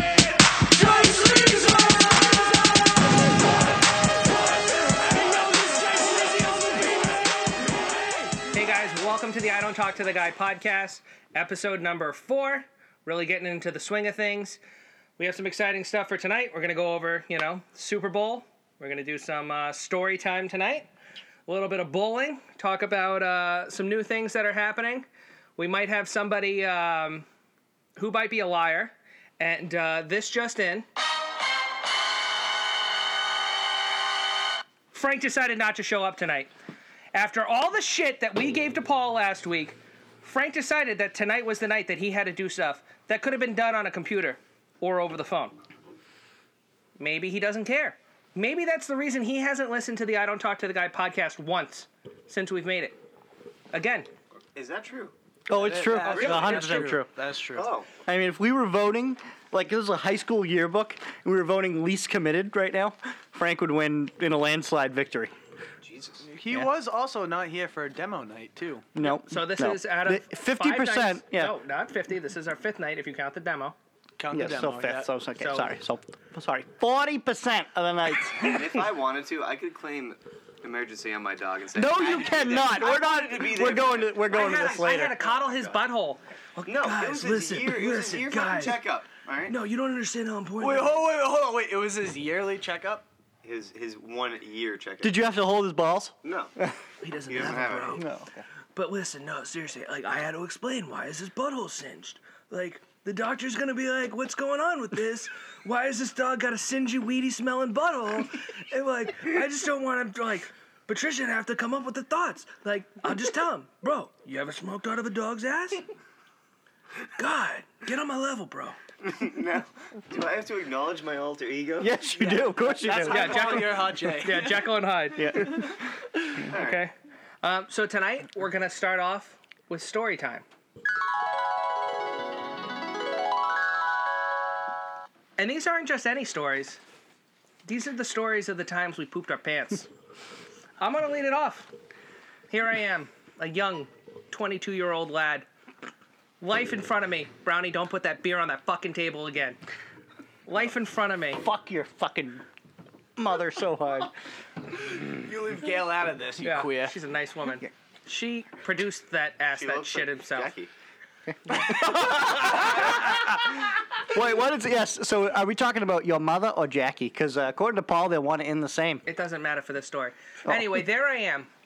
the I Don't Talk to the Guy podcast, episode number four. Really getting into the swing of things. We have some exciting stuff for tonight. We're going to go over, you know, Super Bowl. We're going to do some uh, story time tonight, a little bit of bowling, talk about uh, some new things that are happening. We might have somebody um, who might be a liar. And uh, this just in. Frank decided not to show up tonight. After all the shit that we gave to Paul last week, Frank decided that tonight was the night that he had to do stuff that could have been done on a computer or over the phone. Maybe he doesn't care. Maybe that's the reason he hasn't listened to the I Don't Talk to the Guy podcast once since we've made it. Again, Is that true? Oh, it's true. That's It's really- 100% that's true. That's true. Oh, I mean, if we were voting, like it was a high school yearbook, and we were voting least committed right now, Frank would win in a landslide victory. Jesus. He was also not here for a demo night too. No. so this no. is out of The- five 50%. nights- yeah. No, not 50. This is our fifth night if you count the demo. Count Yeah, the so demo. fifth. yeah. So it's okay. So- sorry. So sorry. Forty percent of the nights. if I wanted to, I could claim emergency on my dog and say. no, I you needed to be cannot. there. I We're not. needed to be there We're for going that. to. We're going I to had, this a, I had later. to coddle his butthole. No, it was listen, his year. It was listen, his year fucking guys. checkup. All right. you don't understand how important. Wait, hold, wait, hold on. Wait, it was his yearly checkup. His his one year checkup. Did you have to hold his balls? No. He doesn't He doesn't have it. No. Oh, Okay. But listen, no, seriously, like I had to explain why is his butthole singed? Like the doctor's gonna be like, what's going on with this? Why is this dog got a singy, weedy smelling butthole? And like, I just don't want him to like Patricia to have to come up with the thoughts. Like, I'll just tell him, bro, you ever smoked out of a dog's ass? God, get on my level, bro. No. Do I have to acknowledge my alter ego? Yes, you do. Of course you do. That's Yeah. yeah, Jack, you're hot, Jay. Yeah, Jekyll and Hyde. yeah. Okay. Um, so tonight we're gonna start off with story time. And these aren't just any stories. These are the stories of the times we pooped our pants. I'm gonna lead it off. Here I am, a young 22 year old lad. Life in front of me. Brownie, don't put that beer on that fucking table again. Life in front of me. Fuck your fucking mother so hard. You leave Gail out of this, you Yeah, queer. She's a nice woman. She produced that ass He that looks shit like himself. Jackie. Wait, what is yes? So are we talking about your mother or Jackie? Because uh, according to Paul, they're one in the same. It doesn't matter for this story. Anyway, there I am,